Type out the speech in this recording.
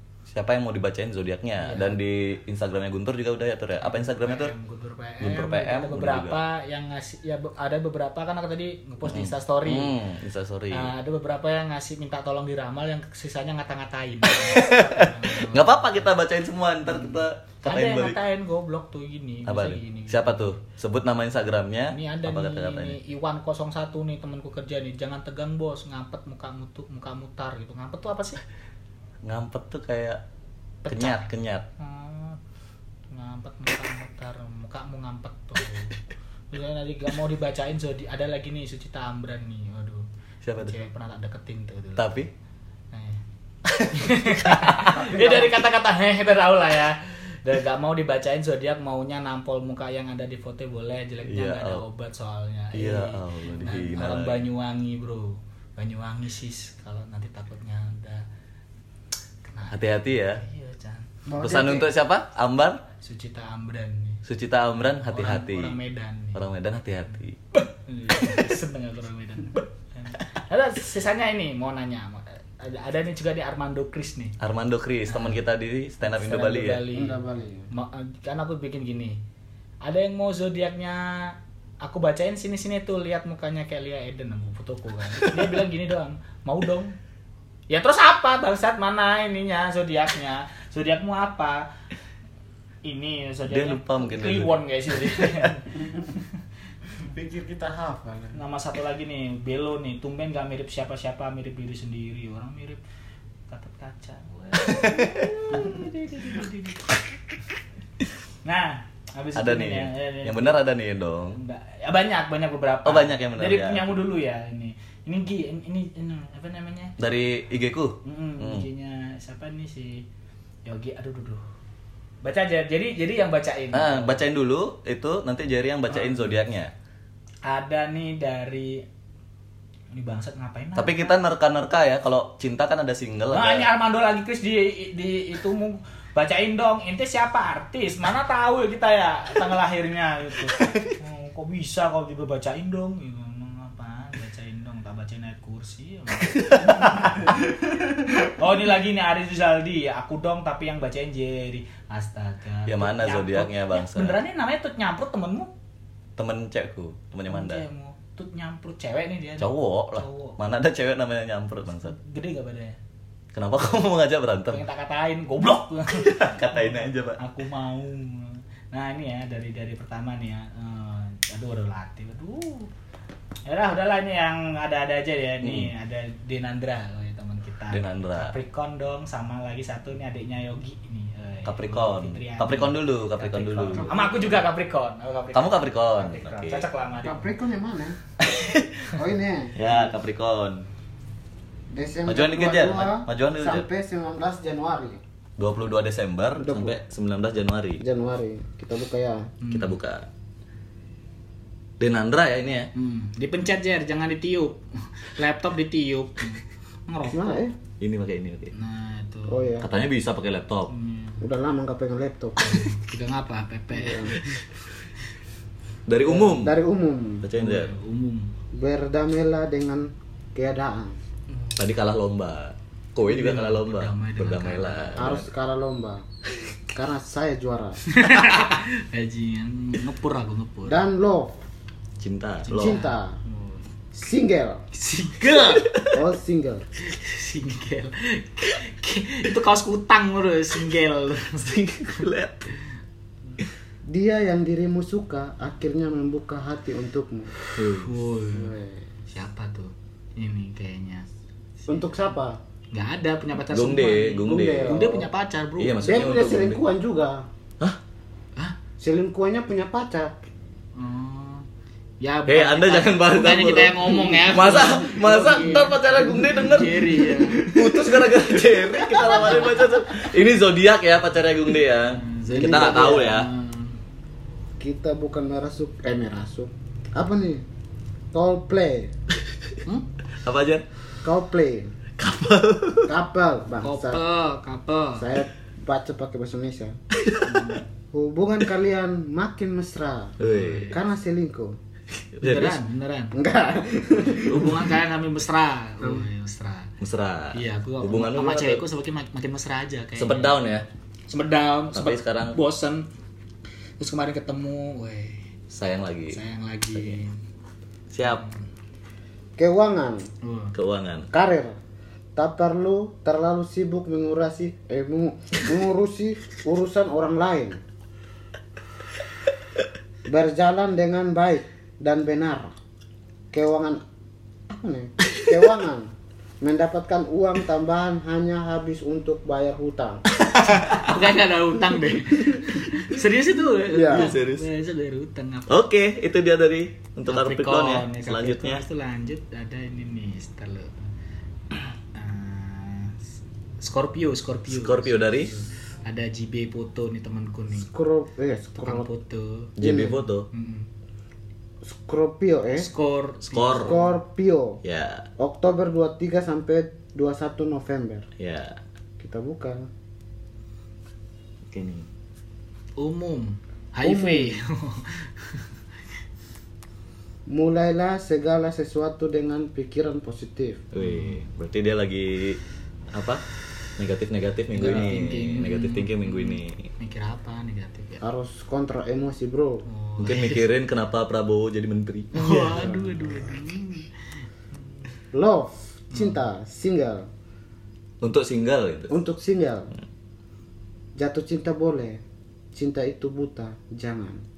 siapa yang mau dibacain Iya. zodiaknya dan di Instagramnya Guntur juga udah ya Tur ya. Apa Instagramnya Tur? PM, Guntur PM, Guntur PM, ada udah beberapa yang ngasih ya be- ada beberapa kan aku tadi ngepost di instastory Hmm, Insta sorry. Nah, ada beberapa yang ngasih minta tolong diramal yang sisanya ngata-ngatain. Nggak apa-apa kita bacain semua ntar kita ada katain yang balik. ngatain goblok tuh gini, Apa bisa nih? gini. Siapa tuh? Sebut nama Instagramnya. Ini ada apa nih, kata-katanya? nih, Iwan 01 nih temanku kerja nih. Jangan tegang bos, ngampet muka mutu, muka mutar gitu. Ngampet tuh apa sih? Ngampet tuh kayak kenyat kenyat. Hmm, ngampet muka mutar, mukamu ngampet tuh. Terus nanti gak mau dibacain Zodi. Ada lagi nih Sucita Ambran nih. Waduh. Siapa tuh? Cewek pernah tak deketin tuh. gitu. tuh. Tapi ya dari kata-kata heh kita tahu lah ya. Dan gak mau dibacain zodiak maunya nampol muka yang ada di foto boleh jeleknya Iya, nggak ada Allah. obat soalnya. Iya, Eh, Allah, nah, dihina orang lagi. Banyuwangi bro, Banyuwangi sis kalau nanti takutnya ada kena. hati-hati ya. Iya Chan. Mau Pesan dia- untuk siapa? Ambar, Sucita Ambran nih. Sucita Orang- Amran, hati-hati. Orang, Medan nih. Iya, Orang Medan hati-hati. Seneng aku orang Medan. Ada sisanya ini mau nanya. mau- Ada, ada nih juga di Armando Chris nih. Armando Kris, teman kita di stand up Indo Stand Up Bali ya. Indo Bali. Ma- kan aku bikin gini. Ada yang mau zodiaknya aku bacain sini-sini tuh lihat mukanya kayak Lia Eden sama fotoku kan. Dia bilang gini doang, mau dong. Ya terus apa bangsat mana ininya zodiaknya? Zodiakmu apa? Ini zodiaknya. Dia lupa mungkin. Kliwon guys ini. pikir kita hafal Nama satu lagi nih, Belo nih. Tumben gak mirip siapa-siapa, mirip diri sendiri. Orang mirip katut kaca. nah, habis Ada itu nih. ya, ya, ya. Yang benar ada nih dong. Ba- ya, banyak, banyak beberapa. Oh, banyak yang benar, Dari ya. punyamu dulu ya ini. Ini Gi, ini, ini, ini apa namanya? Dari IG ku. Mm-mm, Hmm. IG-nya siapa nih si Yogi? Aduh, duh, duh. Baca aja. Jadi jadi yang bacain. Ah, bacain dulu itu nanti Jerry yang Ah. bacain zodiaknya. Ada nih dari ini bangsat ngapain? Tapi kita nerka-nerka ya. Kalau cinta kan ada single. Nah, ini Ada... Armando lagi Chris di di itu mu bacain dong. Ente siapa artis? Mana tahu ya kita ya tanggal lahirnya gitu. Oh, kok bisa kalau tiba bacain dong? Gitu. Emang apaan? Bacain dong, tak bacain ayat kursi. oh, ini lagi nih Aris Rizaldi. Aku dong tapi yang bacain Jerry. Astaga. Ya, Tut mana Nyamprut. zodiaknya, bangsa? Beneran nih namanya Tut Nyamprut temenmu? Temen cewekku, temennya Manda. Cewekmu. Tut Nyamprut cewek nih dia. Cowok lah. Cowok. Mana ada cewek namanya nyamper bangsat. Gede gak badannya? Kenapa kamu mau ngajak berantem? Pengen tak katain, goblok. Katain aja, Pak. aku mau nah ini ya dari dari pertama nih ya Eh, aduh udah latih aduh ya udah udahlah ini yang ada-ada aja ya ini ada Denandra oh ya teman kita Hmm. Denandra. Capricorn dong sama lagi satu nih adiknya Yogi ini Eh, Capricorn. Fitriani. Capricorn dulu, Capricorn dulu. Sama aku juga Capricorn. Aku Capricorn. Kamu Capricorn. Capricorn. Oke. Cocok lah sama dia. Capricorn yang mana? oh ini ya. Ya, Capricorn. Desember Majuan dikit, Jan. 22 Majuan dulu, Jan. sampai 19 Januari. 22 Desember Udah, Bu. sampai 19 Januari. Januari kita buka ya. Hmm. Kita buka. Denandra ya ini ya. Hmm, dipencet Jer, jangan ditiup. Laptop ditiup. Ngerokok. Gimana ya? Ini pakai ini pakai. Nah, itu. Oh ya. Katanya bisa pakai laptop. Hmm, Udah lama nggak pegang laptop. Kita ngapa, Pepe? Iya. Dari umum. Dari umum Bacain Zer. Umum. berdamailah dengan keadaan. Tadi kalah lomba. Kowe juga kalah lomba. Iya, Berdamai dengan Berdamailah. Harus kalah lomba karena saya juara. Gaji ngepur aku ngepur. Dan love Cinta. Lo. cinta single Single. all single Single. itu kaos kutang bro, single. Lihat. dia yang dirimu suka akhirnya membuka hati untukmu Woi. Weh. Siapa tuh? Ini kayaknya. untuk siapa Nggak ada punya pacar Gungde, semua. gungde. Gungde. Gungde punya pacar, Bro. Iya, dia maksudnya punya untuk Gungde. selingkuhan juga Hah? Hah? selingkuhannya punya pacar Oh. Ya, Hei, bukan Eh, Anda kita- jangan bahas bukannya campur. kita yang ngomong ya. Masa masa entar pacaran Gungde denger Jerry ya. putus gara-gara Jerry kita lawanin baca tuh. Ini zodiak ya pacarnya Gungde ya. Zodiak. Kita nggak tahu kan. ya. kita bukan merasuk eh merasuk apa nih kau play Hmm? Apa aja? kau play kapal kapal bangsa Couple, couple. saya baca pakai bahasa Indonesia hubungan kalian makin mesra Wih. karena selingkuh Jadi Beneran, beneran. enggak Hubungan kalian kami mesra. Woi, mesra. mesra. Iya, aku Hmm. hubungan lu sama apa? cewekku semakin makin mesra aja kayak. sempet down ya. sempet down, Tapi sempet sekarang- bosen. Terus kemarin ketemu, weh, Sayang lagi. sayang Iya. lagi. Siap. keuangan Wah. Keuangan. karir tak perlu terlalu sibuk mengurusi eh mengu- mengurusi urusan orang lain berjalan dengan baik dan benar keuangan apa nih? keuangan mendapatkan uang tambahan hanya habis untuk bayar hutang Bukan nggak ada utang deh. serius itu? Iya, utang. serius. Serius ada utang apa? Oke, itu dia dari untuk Capricorn ya. Selanjutnya itu lanjut ada ini nih, setelah lu. Eh, Scorpio, Scorpio. Scorpio dari Iya. Ada JB foto nih temanku nih. Skro, eh, Tukang skro, foto. JB Foto. Mm. Scorpio eh Skor. Skor. Scorpio Ya, Oktober 23 sampai 21 November ya. kita buka Oke nih. Umum. HIV. mulailah segala sesuatu dengan pikiran positif Wih, berarti dia lagi apa? Negatif-negatif minggu Negatif ini. thinking. Negatif thinking minggu ini. Mikir apa negatif ya? harus kontrol emosi bro Oh. Mungkin mikirin kenapa Prabowo jadi menteri. Iya. Waduh, aduh, aduh. love cinta single Untuk single gitu. untuk single jatuh cinta boleh cinta itu buta jangan